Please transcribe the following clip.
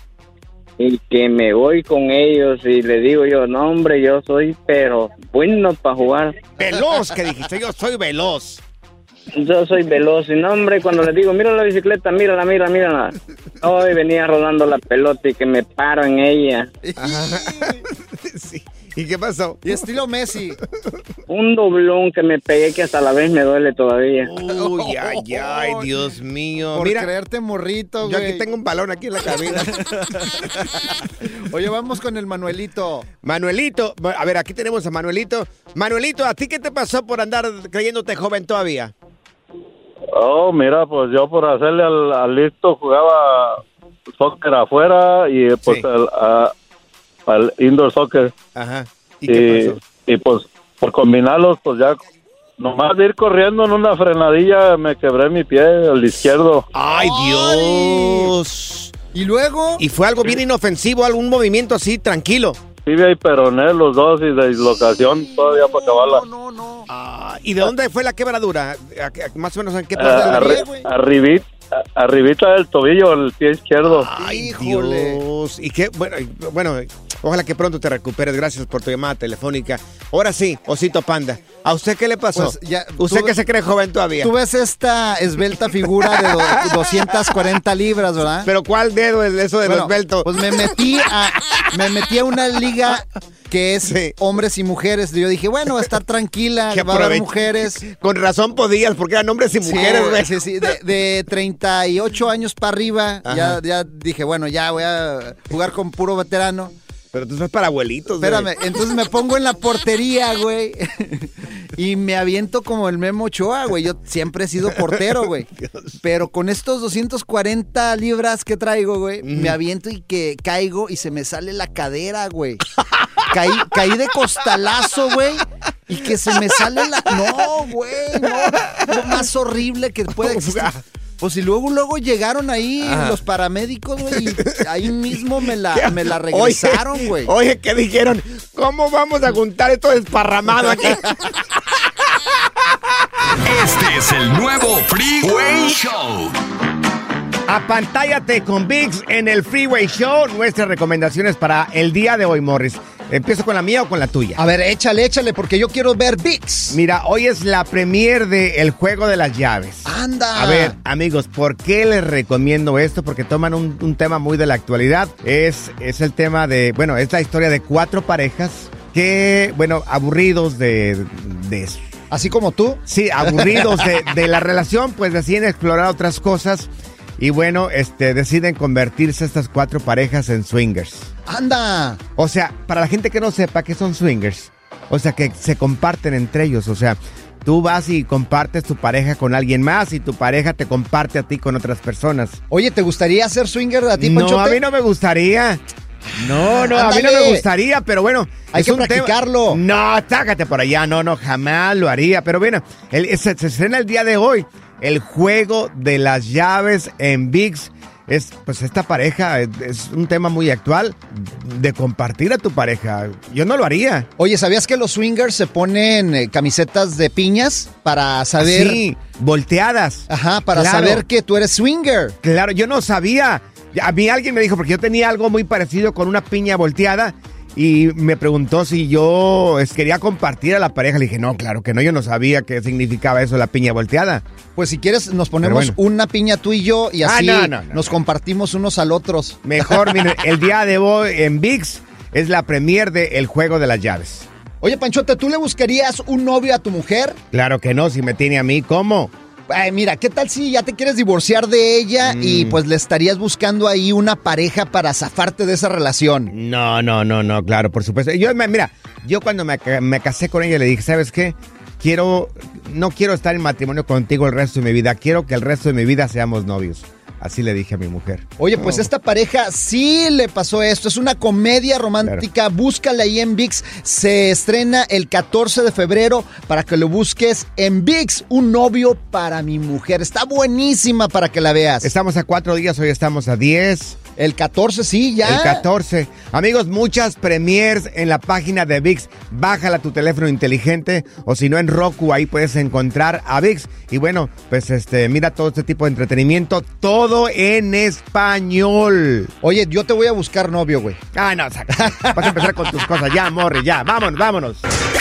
y que me voy con ellos y le digo yo, no hombre, yo soy pero bueno para jugar. Veloz, que dijiste, yo soy veloz. Yo soy veloz y no hombre, cuando les digo, mira la bicicleta, mírala, mírala, mírala. Hoy venía rodando la pelota y que me paro en ella. Sí. ¿Y qué pasó? Y estilo Messi. Un doblón que me pegué que hasta la vez me duele todavía. Uy, ay, ay, Dios mío. Por Mira, creerte morrito, yo güey. aquí tengo un balón aquí en la cabina. Oye, vamos con el Manuelito. Manuelito, a ver, aquí tenemos a Manuelito. Manuelito, ¿a ti qué te pasó por andar creyéndote joven todavía? Oh, mira, pues yo por hacerle al, al listo jugaba soccer afuera y eh, pues Sí. al, a- al indoor soccer. Ajá. ¿Y, y, pues por combinarlos, pues ya nomás de ir corriendo en una frenadilla me quebré mi pie, el izquierdo. ¡Ay, Dios! ¿Y luego? Y fue algo bien inofensivo, algún movimiento así, tranquilo. Tibia y peroné los dos y de dislocación todavía para acabarla. Ah, ¿Y de dónde fue la quebradura? ¿A- a- Más o menos en qué parte de Ah, la arri- vida, güey? arribit- a- arribita del tobillo, el pie izquierdo. Ay, Dios. Y qué, bueno, y- bueno, ojalá que pronto te recuperes. Gracias por tu llamada telefónica. Ahora sí, Osito Panda. ¿A usted qué le pasó? Pues ya, usted tú- que se cree joven todavía. Tú ves esta esbelta figura de do- 240 libras, ¿verdad? Pero ¿cuál dedo es eso de Bueno, los beltos? Pues me metí a me metí a una liga que es hombres y mujeres. Yo dije, bueno, va a estar tranquila, Que va a haber aproveche. mujeres. Con razón podías, porque eran hombres y Sí, mujeres, güey. sí, sí, de, de 38 años para arriba, ya, Ajá. ya dije, bueno, ya voy a jugar con puro veterano. Pero tú sos para abuelitos, güey. Espérame, entonces me pongo en la portería, güey. Y me aviento como el Memo Ochoa, güey. Yo siempre he sido portero, güey. Pero con estos 240 libras que traigo, güey, me aviento y que caigo y se me sale la cadera, güey. Caí, caí de costalazo, güey. y que se me sale la. No, güey, no. Lo más horrible que puede existir. Pues y luego, luego llegaron ahí Ajá. los paramédicos, güey, y ahí mismo me la, me la regresaron, güey. Oye, ¿qué dijeron? ¿Cómo vamos a juntar esto desparramado aquí? Este es el nuevo Freeway Show. Apantállate con VIX en el Freeway Show. Nuestras recomendaciones para el día de hoy, Morris. ¿Empiezo con la mía o con la tuya? A ver, échale, échale, porque yo quiero ver VIX. Mira, hoy es la premier de El Juego de las Llaves. Anda. A ver, amigos, ¿por qué les recomiendo esto? Porque toman un, un tema muy de la actualidad. Es, es el tema de, bueno, es la historia de cuatro parejas que, bueno, aburridos de, de Así como tú. Sí, aburridos de, de la relación, pues deciden explorar otras cosas. Y bueno, este, deciden convertirse estas cuatro parejas en swingers. Ah, Anda. O sea, para la gente que no sepa que son swingers, o sea, que se comparten entre ellos, o sea, tú vas y compartes tu pareja con alguien más y tu pareja te comparte a ti con otras personas. Oye, ¿te gustaría ser swinger a ti, No, Panchote? a mí no me gustaría. No, no, a mí no Ándale. me gustaría, pero bueno. Hay que tema- practicarlo. No, tácate por allá, no, no, jamás lo haría. Pero bueno, el- se, se estrena el día de hoy el juego de las llaves en VIX. Es, pues esta pareja es, es un tema muy actual de compartir a tu pareja. Yo no lo haría. Oye, ¿sabías que los swingers se ponen eh, camisetas de piñas para saber? Ah, Sí, volteadas. Ajá, para Claro. saber que tú eres swinger. Claro, yo no sabía. A mí alguien me dijo, porque yo tenía algo muy parecido con una piña volteada y me preguntó si yo es, quería compartir a la pareja. Le dije, no, claro que no, yo no sabía qué significaba eso, la piña volteada. Pues si quieres nos ponemos Pero una piña tú y yo y Ah, así no, no, no, nos compartimos unos al otros. Mejor, miren, el día de hoy en VIX es la premier de El Juego de las Llaves. Oye, Panchote, ¿tú le buscarías un novio a tu mujer? Claro que no, si me tiene a mí, ¿cómo? Ay, mira, ¿qué tal si ya te quieres divorciar de ella Mm. y pues le estarías buscando ahí una pareja para zafarte de esa relación? No, no, no, no, claro, por supuesto. Yo, me- mira, yo cuando me, ca- me casé con ella le dije, ¿sabes qué? Quiero, no quiero estar en matrimonio contigo el resto de mi vida, quiero que el resto de mi vida seamos novios. Así le dije a mi mujer. Oye, pues esta pareja sí le pasó esto. Es una comedia romántica. Búscala ahí en VIX. Se estrena el 14 de febrero para que lo busques en VIX. Un novio para mi mujer. Está buenísima para que la veas. Estamos a cuatro días, hoy estamos a diez. El 14, sí, ya. El 14. Amigos, muchas premiers en la página de VIX. Bájala tu teléfono inteligente o si no en Roku, ahí puedes encontrar a VIX. Y bueno, pues este, mira todo este tipo de entretenimiento, todo en español. Oye, yo te voy a buscar novio, güey. Ah, no, saca. Vas a empezar con tus cosas. Ya, Morri, ya. Vámonos, vámonos.